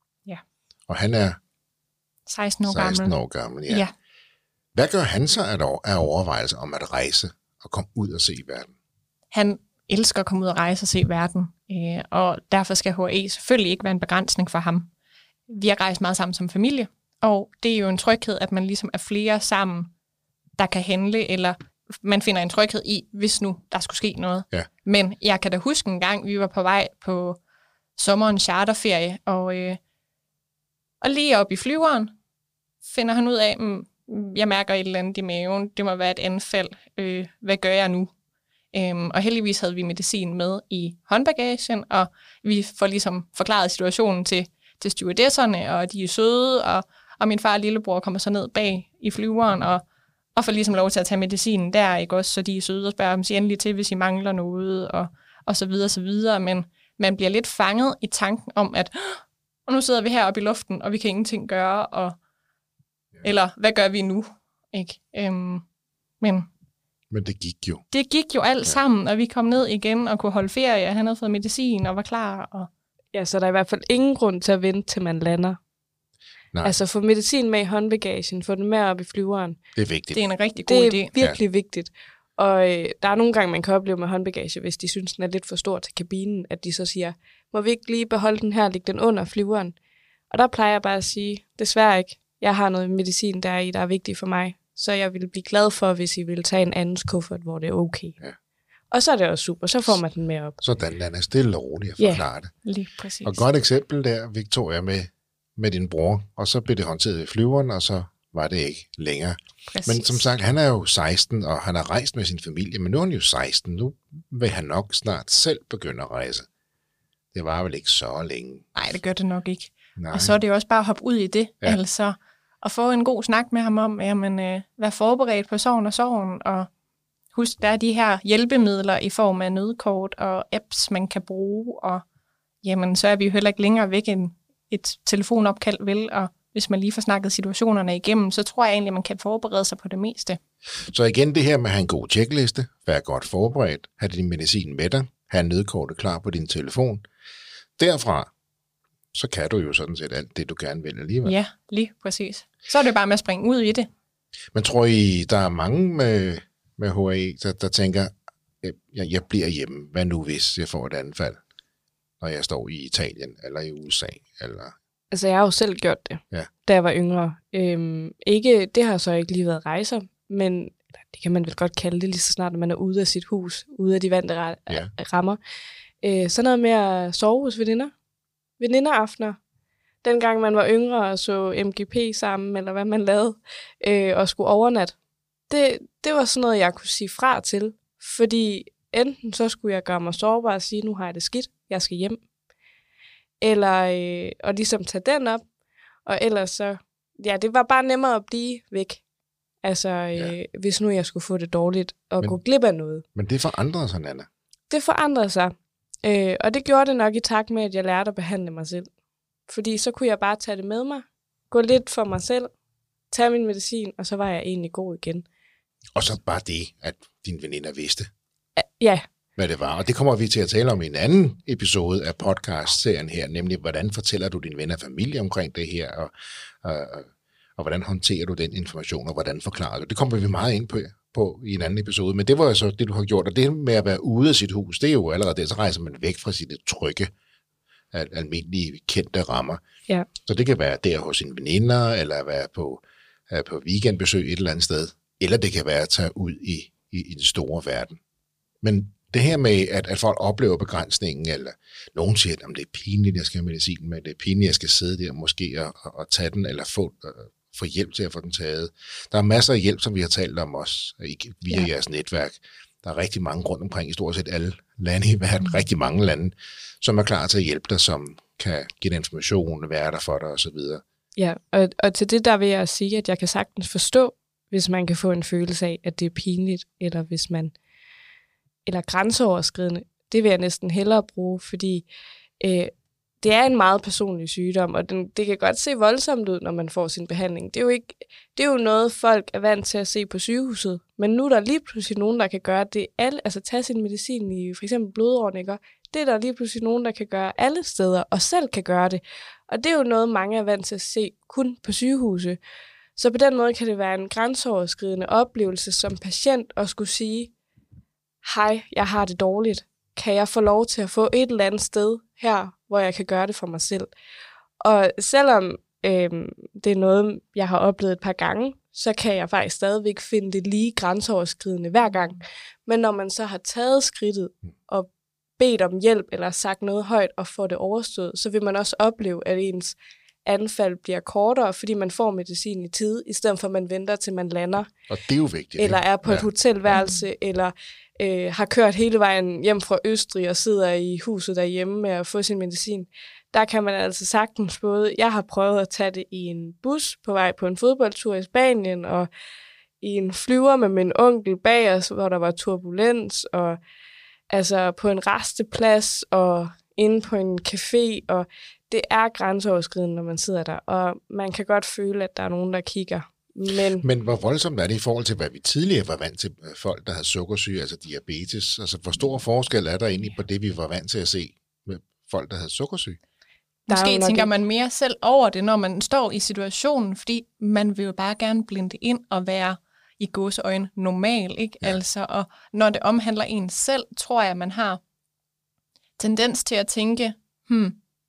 Ja. Og han er 16 år 16 gammel. år gammel. Ja. Ja. Hvad gør han så af over- af overvejelser om at rejse og komme ud og se verden? Han elsker at komme ud og rejse og se verden, øh, og derfor skal HAE selvfølgelig ikke være en begrænsning for ham. Vi har rejst meget sammen som familie, og det er jo en tryghed, at man ligesom er flere sammen, der kan handle, eller man finder en tryghed i, hvis nu der skulle ske noget. Ja. Men jeg kan da huske en gang, vi var på vej på sommerens charterferie, og, øh, og lige op i flyveren finder han ud af, mm, jeg mærker et eller andet i maven, det må være et anfald, øh, hvad gør jeg nu? Øhm, og heldigvis havde vi medicin med i håndbagagen, og vi får ligesom forklaret situationen til, til stewardesserne, og de er søde, og, og min far og lillebror kommer så ned bag i flyveren, og, og får ligesom lov til at tage medicinen der, ikke også, så de er søde og spørger dem, sig endelig til, hvis I mangler noget, og, og så videre, så videre, men man bliver lidt fanget i tanken om, at og nu sidder vi heroppe i luften, og vi kan ingenting gøre, og, eller hvad gør vi nu? Ikke? Øhm, men Men det gik jo. Det gik jo alt ja. sammen, og vi kom ned igen og kunne holde ferie, og han havde fået medicin og var klar. Og... Ja, så der er i hvert fald ingen grund til at vente, til man lander. Nej, Altså få medicin med i håndbagagen, få den med op i flyveren. det er vigtigt. Det er en rigtig god Det er idé. virkelig ja. vigtigt. Og øh, der er nogle gange, man kan opleve med håndbagage, hvis de synes, den er lidt for stor til kabinen, at de så siger, må vi ikke lige beholde den her, lægge den under flyveren? Og der plejer jeg bare at sige, desværre ikke. Jeg har noget medicin der i, der er vigtigt for mig. Så jeg ville blive glad for, hvis I ville tage en andens kuffert, hvor det er okay. Ja. Og så er det også super, så får man den med op. Sådan jeg stille og roligt at Ja. forklare det. Lige præcis. Og godt eksempel der, Victoria, med, med din bror. Og så blev det håndteret i flyveren, og så var det ikke længere. præcis. Men som sagt, han er jo 16, og han har rejst med sin familie, men nu er han jo 16. Nu vil han nok snart selv begynde at rejse. Det var vel ikke så længe. Nej, det gør det nok ikke. Nej. Og så er det jo også bare at hoppe ud i det, Ja. altså at få en god snak med ham om, jamen, øh, vær forberedt på sorgen og sorgen, og husk, der er de her hjælpemidler i form af nødkort og apps, man kan bruge, og jamen, så er vi jo heller ikke længere væk end et telefonopkald, vel, og hvis man lige får snakket situationerne igennem, så tror jeg egentlig, man kan forberede sig på det meste. Så igen det her med at have en god tjekliste, være godt forberedt, have din medicin med dig, have nødkortet klar på din telefon. Derfra, så kan du jo sådan set alt det, du gerne vil alligevel. Ja, lige præcis. Så er det bare med at springe ud i det. Men tror I, der er mange med, med HAE, der, der tænker, jeg, jeg bliver hjemme, hvad nu hvis jeg får et anfald, når jeg står i Italien eller i USA? Eller... Altså, jeg har jo selv gjort det, Ja. da jeg var yngre. Øhm, ikke, det har så ikke lige været rejser, men det kan man vel godt kalde det, lige så snart man er ude af sit hus, ude af de vante Ja. rammer. Øh, sådan noget med at sove hos veninder. Veninderaftener. Dengang man var yngre og så MGP sammen, eller hvad man lavede, øh, og skulle overnat. Det, det var sådan noget, jeg kunne sige fra til. Fordi enten så skulle jeg gøre mig sårbar og sige, nu har jeg det skidt, jeg skal hjem. Eller øh, og ligesom tage den op. Og ellers så, ja, det var bare nemmere at blive væk. Altså, øh, Ja. hvis nu jeg skulle få det dårligt og Men- gå glip af noget. Men det forandrede sig, Anna. Det forandrede sig. Øh, og det gjorde det nok i takt med, at jeg lærte at behandle mig selv. Fordi så kunne jeg bare tage det med mig, gå lidt for mig selv, tage min medicin, og så var jeg egentlig god igen. Og så bare det, at dine veninder vidste, Ja, hvad det var. Og det kommer vi til at tale om i en anden episode af podcast-serien her, nemlig hvordan fortæller du dine venner og familie omkring det her, og, og, og, hvordan håndterer du den information, og hvordan forklarer du. Det kommer vi meget ind på, på i en anden episode, men det var jo så det, du har gjort. Og det med at være ude af sit hus, det er jo allerede det, så rejser man væk fra sine trygge, al- almindelige kendte rammer. Ja. Så det kan være der hos sine veninder, eller være på, øh, på weekendbesøg et eller andet sted, eller det kan være at tage ud i, i, i den store verden. Men det her med, at, at folk oplever begrænsningen, eller nogen siger, at det er pinligt, jeg skal have medicin med, det er pinligt, jeg skal sidde der måske og, og, tage den, eller få, uh, få hjælp til at få den taget. Der er masser af hjælp, som vi har talt om også, via ja. Jeres netværk. Der er rigtig mange rundt omkring i stort set alle lande i verden, mm. rigtig mange lande, som er klar til at hjælpe dig, som kan give dig information, være der for dig osv. ja. Og, og til det der vil jeg sige, at jeg kan sagtens forstå, hvis man kan få en følelse af, at det er pinligt, eller hvis man eller grænseoverskridende, det vil jeg næsten hellere bruge, fordi øh, det er en meget personlig sygdom, og den, det kan godt se voldsomt ud, når man får sin behandling. Det er, jo ikke, det er jo noget, folk er vant til at se på sygehuset, men nu er der lige pludselig nogen, der kan gøre det alle, altså tage sin medicin i for eksempel blodårene, ikke? Det er der lige pludselig nogen, der kan gøre alle steder, og selv kan gøre det. Og det er jo noget, mange er vant til at se kun på sygehuse. Så på den måde kan det være en grænseoverskridende oplevelse som patient at skulle sige, hej, jeg har det dårligt. Kan jeg få lov til at få et eller andet sted her, hvor jeg kan gøre det for mig selv? Og selvom øhm, det er noget, jeg har oplevet et par gange, så kan jeg faktisk stadigvæk finde det lige grænseoverskridende hver gang. Men når man så har taget skridtet og bedt om hjælp eller sagt noget højt og får det overstået, så vil man også opleve, at ens anfald bliver kortere, fordi man får medicin i tide, i stedet for at man venter til man lander Og det er jo vigtigt. eller er på et hotelværelse, eller øh, har kørt hele vejen hjem fra Østrig og sidder i huset derhjemme med at få sin medicin. Der kan man altså sagtens både, jeg har prøvet at tage det i en bus på vej på en fodboldtur i Spanien, og i en flyver med min onkel bag os, hvor der var turbulens, og altså på en resteplads, og inde på en café, og det er grænseoverskridende, når man sidder der, og man kan godt føle, at der er nogen, der kigger men Men hvor voldsomt er det i forhold til, hvad vi tidligere var vant til? øh, Folk, der har sukkersyge, altså diabetes. Altså, hvor stor forskel er der egentlig på det, vi var vant til at se med folk, der havde sukkersyge? Der er Måske tænker ikke- man mere selv over det, når man står i situationen, fordi man vil jo bare gerne blinde ind og være i gåseøjne normal, ikke? Ja. Altså, og når det omhandler en selv, tror jeg, man har tendens til at tænke, hmm,